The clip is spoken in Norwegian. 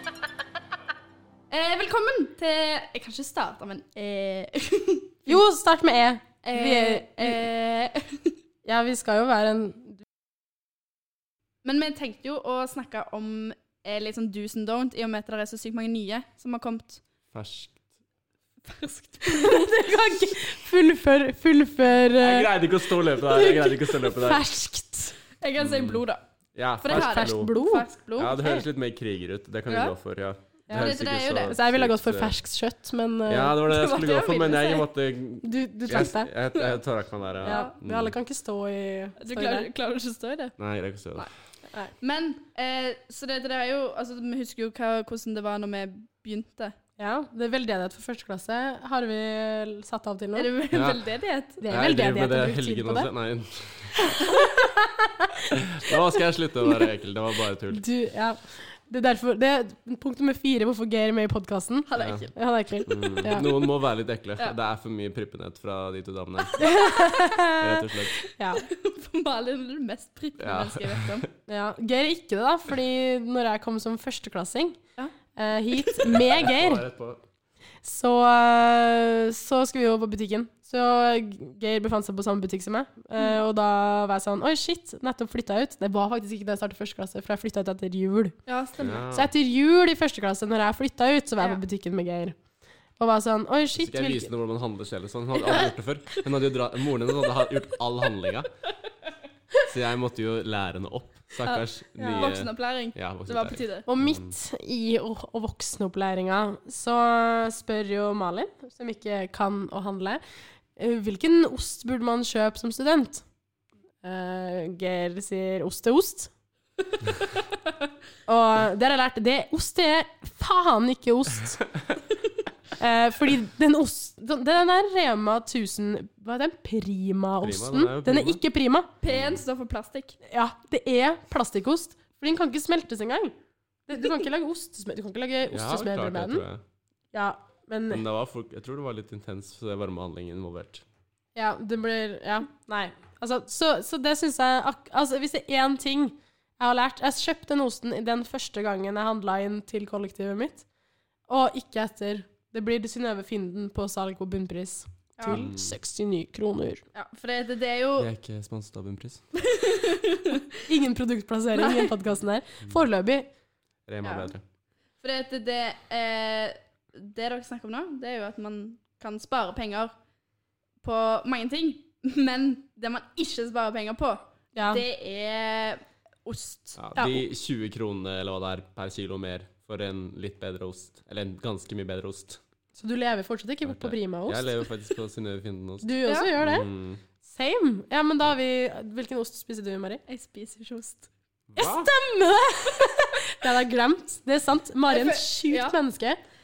Eh, velkommen til Jeg kan ikke starte, men eh, Jo, start med E. eh, eh, Ja, vi skal jo være en Men vi tenkte jo å snakke om eh, litt sånn do's and don't, i og med at det er så sykt mange nye som har kommet Fersk. ferskt. Fullfør, fullfør Jeg eh, greide ikke å stå og løpe der. Jeg greide ikke å stå og løpe der. ferskt. Jeg kan si blod, da. Ja, For det har jeg. Ferskt blod. Ferskt blod. Mm. Ja, det høres litt mer kriger ut. Det kan vi Ja. gå for, ja. Ja, høres det- det ikke er jo så det. Så jeg ville gått for sykt, eh, ferskt kjøtt, men eh, Ja, det var det jeg Det var skulle det gå jeg for, men ville jeg si. måtte du, du Jeg, trakk deg. jeg, jeg, jeg trakk meg der, ja. Mm. Ja, vi alle kan ikke stå i, stå Du i klarer, det. klarer ikke å stå i det. Nei, jeg greier ikke å se det. Men eh, så det, det er jo altså, Vi husker jo hva, hvordan det var når vi begynte. Ja, det er veldedighet for første klasse har vi satt av til nå. Er det vel Ja. veldedighet? Det er Jeg driver med veldedighet det å bruke tid på helgen det. også. Nei. Nå skal jeg slutte å være ekkel. Det var bare tull. Du, ja. Det er derfor det er Punkt nummer fire hvorfor Geir er med i podkasten. Han er Ja. ekkel. Ja, det er ekkelt. Mm. Ja. Noen må være litt ekle. Ja. Det er for mye prippenhet fra de to damene. Rett og slett. Ja. For Malin er det mest prippende Ja. mennesket jeg vet om. Ja, Geir er ikke det, da, fordi når jeg kom som førsteklassing Ja. eh, hit med Geir, Rett på. så, eh, så skulle vi jo på butikken. Så Geir befant seg på samme butikk som meg, eh, Mm. og da var jeg sånn Oi, shit, nettopp flytta jeg ut. Det var faktisk ikke da jeg startet første klasse, for jeg flytta ut etter jul. Ja, stemmer. Ja. Så etter jul i første klasse, når jeg flytta ut, så var jeg Ja. på butikken med Geir. Og var sånn Oi, Så shit. skal jeg hvilke- vise henne hvordan man handler selv. og Sånn. Hun hadde aldri gjort det før. Hun hadde jo dra Moren hennes hadde ha- gjort all handlinga. Så jeg måtte jo lære henne opp. Stakkars nye Voksenopplæring. Ja, voksenopplæring. Det var på tide. Og midt i å- og voksenopplæringa så spør jo Malin, som ikke kan å handle, eh, hvilken ost burde man kjøpe som student? Eh, Geir sier ost er ost. og det har jeg lært. Det, ost er faen ikke ost. Eh, fordi den ost Den den der Rema 1000 Hva er den? Prima-osten? Prima, den den er er jo prima. ikke prima. P1 står for plastikk. Ja, det er plastikkost. For den kan ikke smeltes engang. Det- Du kan ikke lage ostesmør, du kan ikke lage ostesmørbrød klart det, med tror den. jeg. Ja, men Men det var folk, jeg tror det var litt intens varmehandling involvert. ja, den blir Ja, nei. Altså, så, så det syns jeg ak altså, Hvis det er én ting jeg har lært Jeg kjøpte den osten i den første gangen jeg handla inn til kollektivet mitt, og ikke etter. Det blir Synnøve Finden på salg på bunnpris Ja. til 69 kroner. Ja, for det, det, det er jo Jeg er ikke sponset av Bunnpris. Ingen produktplassering i podkasten her. Foreløpig. Rema er Ja. bedre. For det, det, det, eh, det dere snakker om nå, det er jo at man kan spare penger på mange ting. Men det man ikke sparer penger på, Ja. det er ost. Ja, Ja. de 20 kronene eller hva det er per kilo mer for en litt bedre ost. Eller en ganske mye bedre ost. Så du lever fortsatt ikke på primaost? Jeg lever faktisk på Synnøve Finden-ost. Du også Ja. gjør det? Mm. Same. Ja, men da har vi Hvilken ost spiser du, Mari? Jeg spiser ikke ost. Hva? Stemmer det! Det hadde jeg glemt. Det er sant. Mari er Jeg en fø- sjukt ja. menneske.